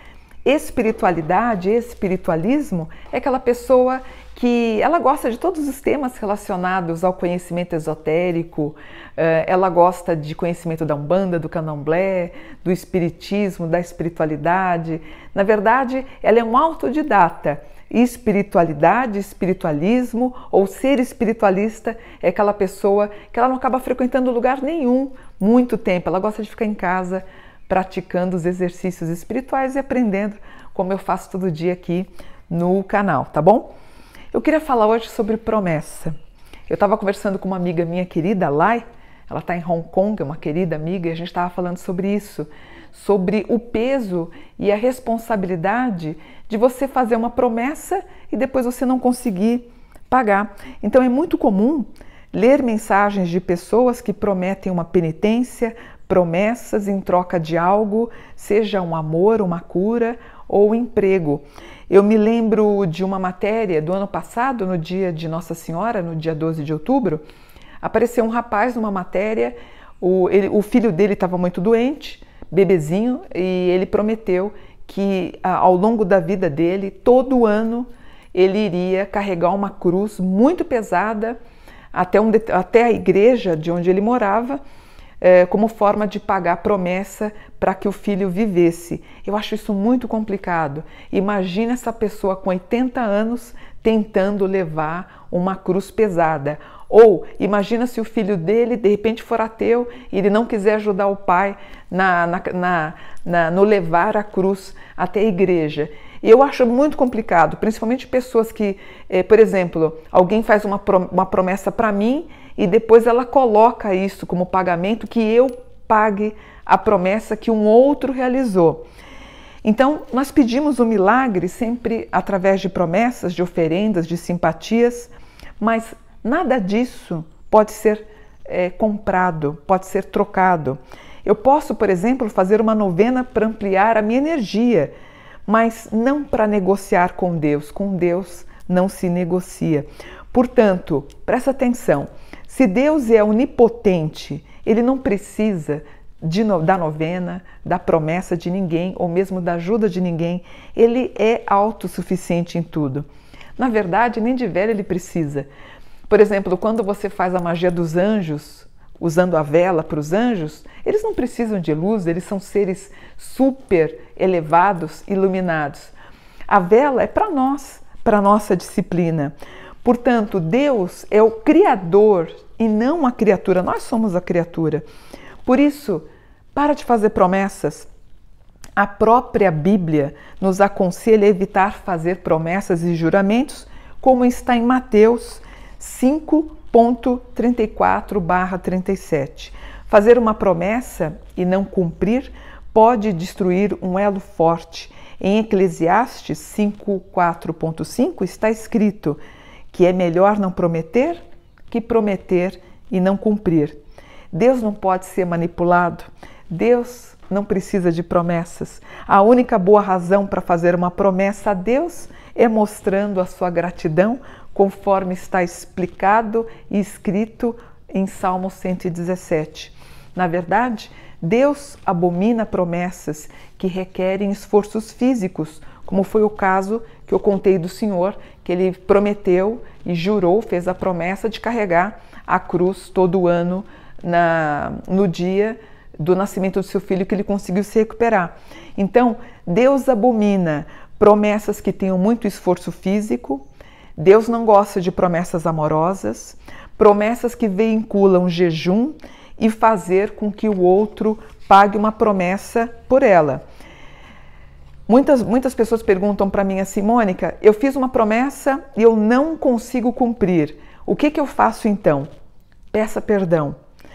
Espiritualidade, espiritualismo é aquela pessoa que ela gosta de todos os temas relacionados ao conhecimento esotérico, eh, ela gosta de conhecimento da Umbanda, do Candomblé, do Espiritismo, da espiritualidade. Na verdade, ela é um autodidata. Espiritualidade, espiritualismo ou ser espiritualista é aquela pessoa que ela não acaba frequentando lugar nenhum muito tempo, ela gosta de ficar em casa praticando os exercícios espirituais e aprendendo como eu faço todo dia aqui no canal, tá bom? Eu queria falar hoje sobre promessa. Eu estava conversando com uma amiga minha querida, Lai, ela está em Hong Kong, é uma querida amiga, e a gente estava falando sobre isso, sobre o peso e a responsabilidade de você fazer uma promessa e depois você não conseguir pagar. Então é muito comum ler mensagens de pessoas que prometem uma penitência, promessas em troca de algo, seja um amor, uma cura ou emprego. Eu me lembro de uma matéria do ano passado, no dia de Nossa Senhora, no dia 12 de outubro, apareceu um rapaz numa matéria, o, ele, o filho dele estava muito doente, bebezinho, e ele prometeu que ao longo da vida dele, todo ano, ele iria carregar uma cruz muito pesada até, um, até a igreja de onde ele morava é, como forma de pagar promessa para que o filho vivesse. Eu acho isso muito complicado. Imagina essa pessoa com 80 anos tentando levar uma cruz pesada. Ou imagina se o filho dele de repente for ateu e ele não quiser ajudar o pai na, na, na, na no levar a cruz até a igreja. E eu acho muito complicado, principalmente pessoas que, eh, por exemplo, alguém faz uma, uma promessa para mim e depois ela coloca isso como pagamento que eu pague a promessa que um outro realizou. Então, nós pedimos o milagre sempre através de promessas, de oferendas, de simpatias, mas nada disso pode ser é, comprado, pode ser trocado. Eu posso, por exemplo, fazer uma novena para ampliar a minha energia, mas não para negociar com Deus. Com Deus não se negocia. Portanto, presta atenção. Se Deus é onipotente, ele não precisa de, da novena, da promessa de ninguém ou mesmo da ajuda de ninguém. Ele é autossuficiente em tudo. Na verdade, nem de velho ele precisa. Por exemplo, quando você faz a magia dos anjos, usando a vela para os anjos, eles não precisam de luz, eles são seres super elevados, iluminados. A vela é para nós, para nossa disciplina. Portanto, Deus é o Criador e não a criatura. Nós somos a criatura. Por isso, para de fazer promessas. A própria Bíblia nos aconselha a evitar fazer promessas e juramentos, como está em Mateus 5.34/37. Fazer uma promessa e não cumprir pode destruir um elo forte. Em Eclesiastes 5.4.5 está escrito: que é melhor não prometer que prometer e não cumprir. Deus não pode ser manipulado. Deus não precisa de promessas. A única boa razão para fazer uma promessa a Deus é mostrando a sua gratidão, conforme está explicado e escrito em Salmo 117. Na verdade, Deus abomina promessas que requerem esforços físicos, como foi o caso que eu contei do Senhor, que ele prometeu e jurou, fez a promessa de carregar a cruz todo ano na, no dia do nascimento do seu filho que ele conseguiu se recuperar. Então, Deus abomina promessas que tenham muito esforço físico, Deus não gosta de promessas amorosas, promessas que vinculam jejum e fazer com que o outro pague uma promessa por ela. Muitas, muitas pessoas perguntam para mim assim, Mônica, eu fiz uma promessa e eu não consigo cumprir. O que, que eu faço então? Peça perdão.